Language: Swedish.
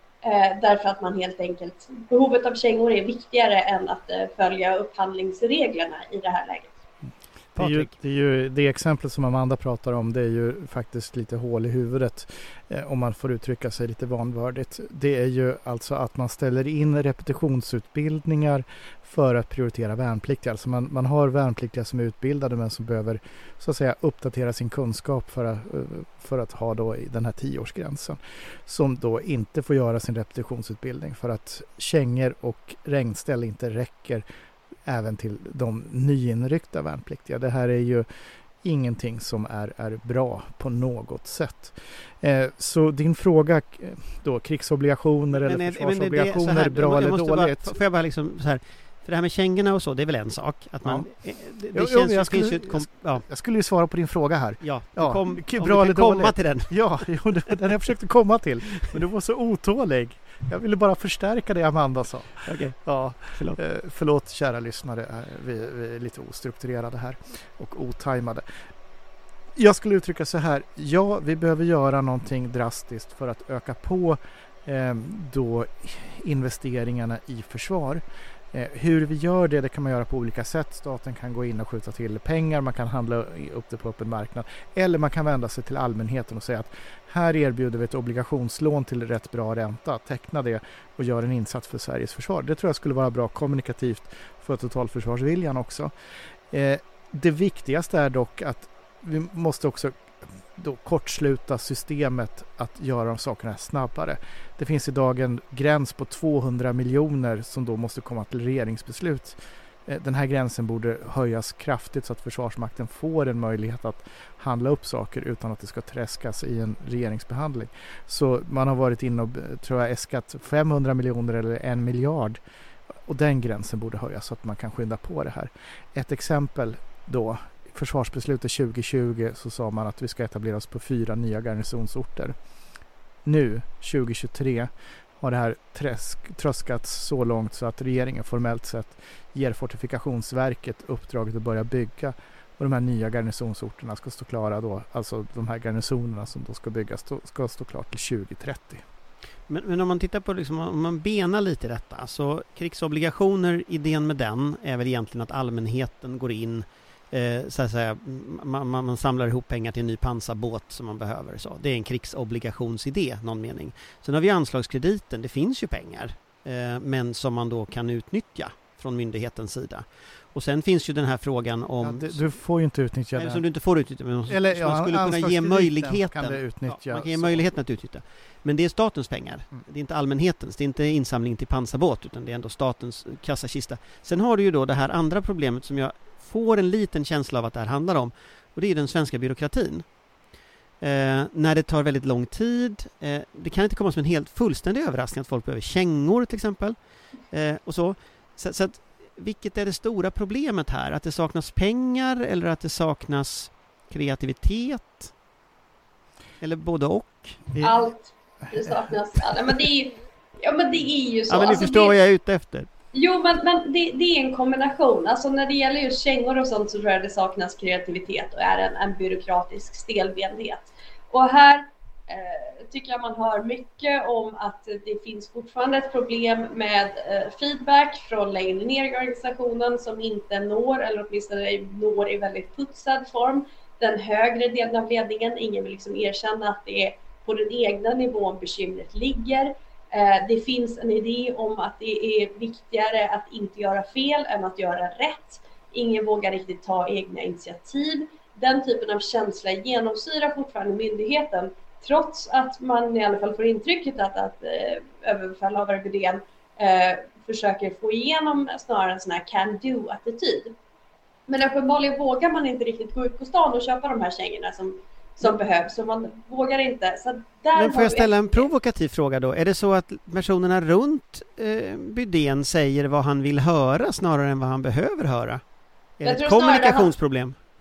Eh, därför att man helt enkelt, behovet av kängor är viktigare än att eh, följa upphandlingsreglerna i det här läget. Det, är ju, Patrik? det, är ju, det exempel som Amanda pratar om det är ju faktiskt lite hål i huvudet eh, om man får uttrycka sig lite vanvördigt. Det är ju alltså att man ställer in repetitionsutbildningar för att prioritera värnpliktiga. Alltså man, man har värnpliktiga som är utbildade men som behöver så att säga uppdatera sin kunskap för att, eh, för att ha då i den här tioårsgränsen. Som då inte får göra sin repetitionsutbildning för att kängor och regnställ inte räcker även till de nyinryckta värnpliktiga. Det här är ju ingenting som är, är bra på något sätt. Eh, så din fråga eh, då, krigsobligationer eller Men är- men det- försvarsobligationer, här, bra eller dåligt? Bara, får jag bara liksom så här, för det här med kängorna och så, det är väl en sak? Att man, eh, det, det Jo, känns ju, jag ju skulle- ett kom, ja, Jag skulle ju svara på din fråga här. ja, Ja, du kom, om bra du eller kan komma till den. Ja, jo, den jag försökte komma till. Men du var så otålig. Jag ville bara förstärka det Amanda sa. Okej, Ja, förlåt. Eh, förlåt kära lyssnare, eh, vi, vi är lite ostrukturerade här och otajmade. Jag skulle uttrycka så här, ja vi behöver göra någonting drastiskt för att öka på Eh, då investeringarna i försvar. Eh, hur vi gör det, det kan man göra på olika sätt. Staten kan gå in och skjuta till pengar, man kan handla upp det på öppen marknad. Eller man kan vända sig till allmänheten och säga att här erbjuder vi ett obligationslån till rätt bra ränta. Teckna det och gör en insats för Sveriges försvar. Det tror jag skulle vara bra kommunikativt för totalförsvarsviljan också. Eh, det viktigaste är dock att vi måste också då kortsluta systemet att göra de sakerna snabbare. Det finns idag en gräns på 200 miljoner som då måste komma till regeringsbeslut. Eh, den här gränsen borde höjas kraftigt så att Försvarsmakten får en möjlighet att handla upp saker utan att det ska träskas i en regeringsbehandling. Så man har varit inne och eh, tror jag äskat 500 miljoner eller en miljard och den gränsen borde höjas så att man kan skynda på det här. Ett exempel då försvarsbeslutet 2020 så sa man att vi ska etablera oss på fyra nya garnisonsorter. Nu, 2023, har det här träsk, tröskats så långt så att regeringen formellt sett ger Fortifikationsverket uppdraget att börja bygga och de här nya garnisonsorterna ska stå klara då, alltså de här garnisonerna som då ska byggas ska stå klart till 2030. Men, men, om man tittar på, liksom, om man benar lite i detta, så krigsobligationer, idén med den är väl egentligen att allmänheten går in eh, så att säga, man, man, samlar ihop pengar till en ny pansarbåt som man behöver. Så. Det är en krigsobligationsidé, någon mening. Sen har vi anslagskrediten, det finns ju pengar, eh, men som man då kan utnyttja från myndighetens sida. Och sen finns ju den här frågan om... Ja, det, du får ju inte utnyttja det. Som du inte får utnyttja, men Eller, man skulle kunna ge möjligheten. Kan utnyttja, ja, man kan ge så. möjligheten att utnyttja. Men det är statens pengar. Mm. Det är inte allmänhetens. Det är inte insamling till pansarbåt, utan det är ändå statens kassakista. Sen har du ju då det här andra problemet som jag får en liten känsla av att det här handlar om och det är den svenska byråkratin. Eh, när det tar väldigt lång tid. Eh, det kan inte komma som en helt fullständig överraskning att folk behöver kängor till exempel. Eh, och så. Så, så att, vilket är det stora problemet här? Att det saknas pengar eller att det saknas kreativitet? Eller både och? Allt. Det saknas. Ja, men det är ju, ja, men det är ju så. Ja, men ni alltså, förstår det... vad jag är ute efter. Jo, men, men det, det, är en kombination. Alltså när det gäller just kängor och sånt så tror jag det saknas kreativitet och är en, en byråkratisk stelbenthet. Och här eh, tycker jag man hör mycket om att det finns fortfarande ett problem med eh, feedback från längre ner i organisationen som inte når, eller åtminstone når i väldigt putsad form, den högre delen av ledningen. Ingen vill liksom erkänna att det är på den egna nivån bekymret ligger. Eh, det finns en idé om att det är viktigare att inte göra fel än att göra rätt. Ingen vågar riktigt ta egna initiativ. Den typen av känsla genomsyrar fortfarande myndigheten trots att man i alla fall får intrycket att, att eh, överbefälhavare Bydén eh, försöker få igenom snarare en sån här can do-attityd. Men uppenbarligen vågar man inte riktigt gå ut på stan och köpa de här kängorna som som behövs och man vågar inte. Så där Men får jag ställa en provokativ fråga då? Är det så att personerna runt eh, Bydén säger vad han vill höra snarare än vad han behöver höra? Är det ett kommunikationsproblem?